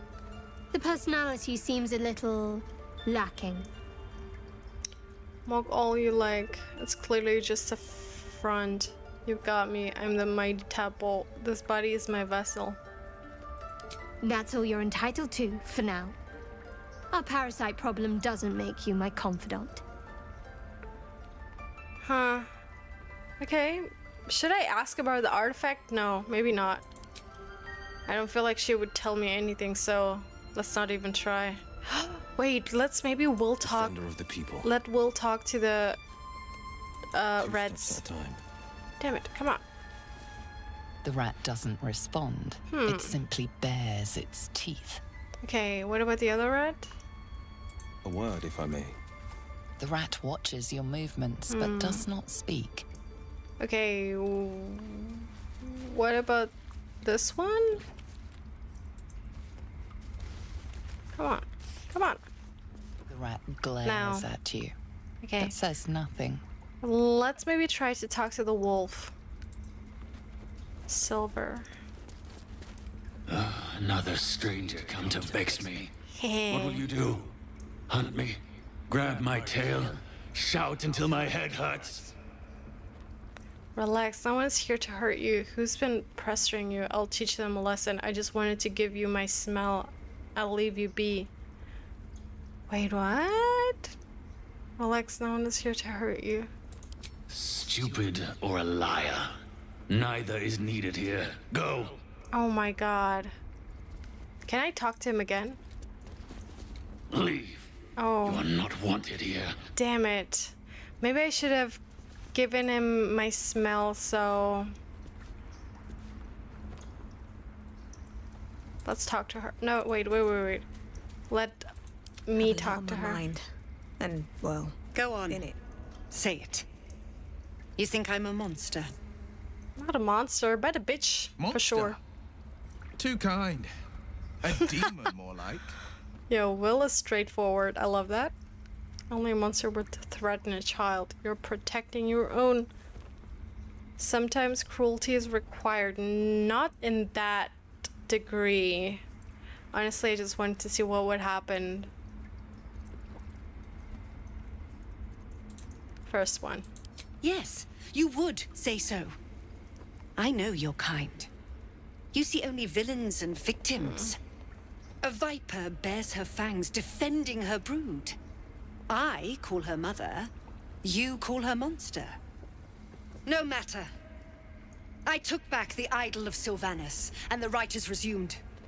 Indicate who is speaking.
Speaker 1: The personality seems a little lacking.
Speaker 2: Mock all you like. It's clearly just a front. You've got me. I'm the mighty tadpole. This body is my vessel.
Speaker 1: That's all you're entitled to for now. Our parasite problem doesn't make you my confidant.
Speaker 2: Huh. Okay. Should I ask about the artifact? No, maybe not. I don't feel like she would tell me anything, so let's not even try. Wait, let's maybe Wyll talk.
Speaker 3: Defender of the people.
Speaker 2: Let Wyll talk to the uh, Reds.
Speaker 3: steps at time.
Speaker 2: Damn it, come on.
Speaker 4: The rat doesn't respond.
Speaker 2: Hmm.
Speaker 4: It simply bares its teeth.
Speaker 2: Okay, what about the other rat?
Speaker 3: A word, if I may.
Speaker 4: The rat watches your movements
Speaker 2: Hmm.
Speaker 4: but does not speak.
Speaker 2: Okay, what about this one? Come on, come on.
Speaker 4: The rat glares
Speaker 2: Now.
Speaker 4: at you.
Speaker 2: Okay.
Speaker 4: It says nothing.
Speaker 2: Let's maybe try to talk to the wolf. Silver.
Speaker 5: Ah, another stranger come to vex me. What will you do? Hunt me? Grab my tail? Shout until my head hurts?
Speaker 2: Relax, no one's here to hurt you. Who's been pestering you? I'll teach them a lesson. I just wanted to give you my smell. I'll leave you be. Wait, what? Relax, no one is here to hurt you.
Speaker 5: Stupid or a liar? Neither is needed here. Go!
Speaker 2: Oh my god. Can I talk to him again?
Speaker 5: Leave.
Speaker 2: Oh.
Speaker 5: You are not wanted here.
Speaker 2: Damn it. Maybe I should have given him my smell so. Let's talk to her. No, wait, wait, wait, wait. Let me
Speaker 6: Have a lot
Speaker 2: talk to
Speaker 6: my
Speaker 2: her.
Speaker 6: Mind. And, well,
Speaker 7: Go on.
Speaker 6: in it.
Speaker 7: Say it. You think I'm a monster?
Speaker 2: Not a monster, but a bitch. For sure.
Speaker 8: Too kind. A demon, more like.
Speaker 2: Yo, Wyll is straightforward. I love that. Only a monster would threaten a child. You're protecting your own. Sometimes cruelty is required, not in that degree. Honestly, I just wanted to see what would happen. First one.
Speaker 7: Yes, you would say so. I know your kind. You see only villains and victims. A viper bears her fangs defending her brood. I call her mother. You call her monster. No matter. I took back the idol of Silvanus, and the rite is resumed.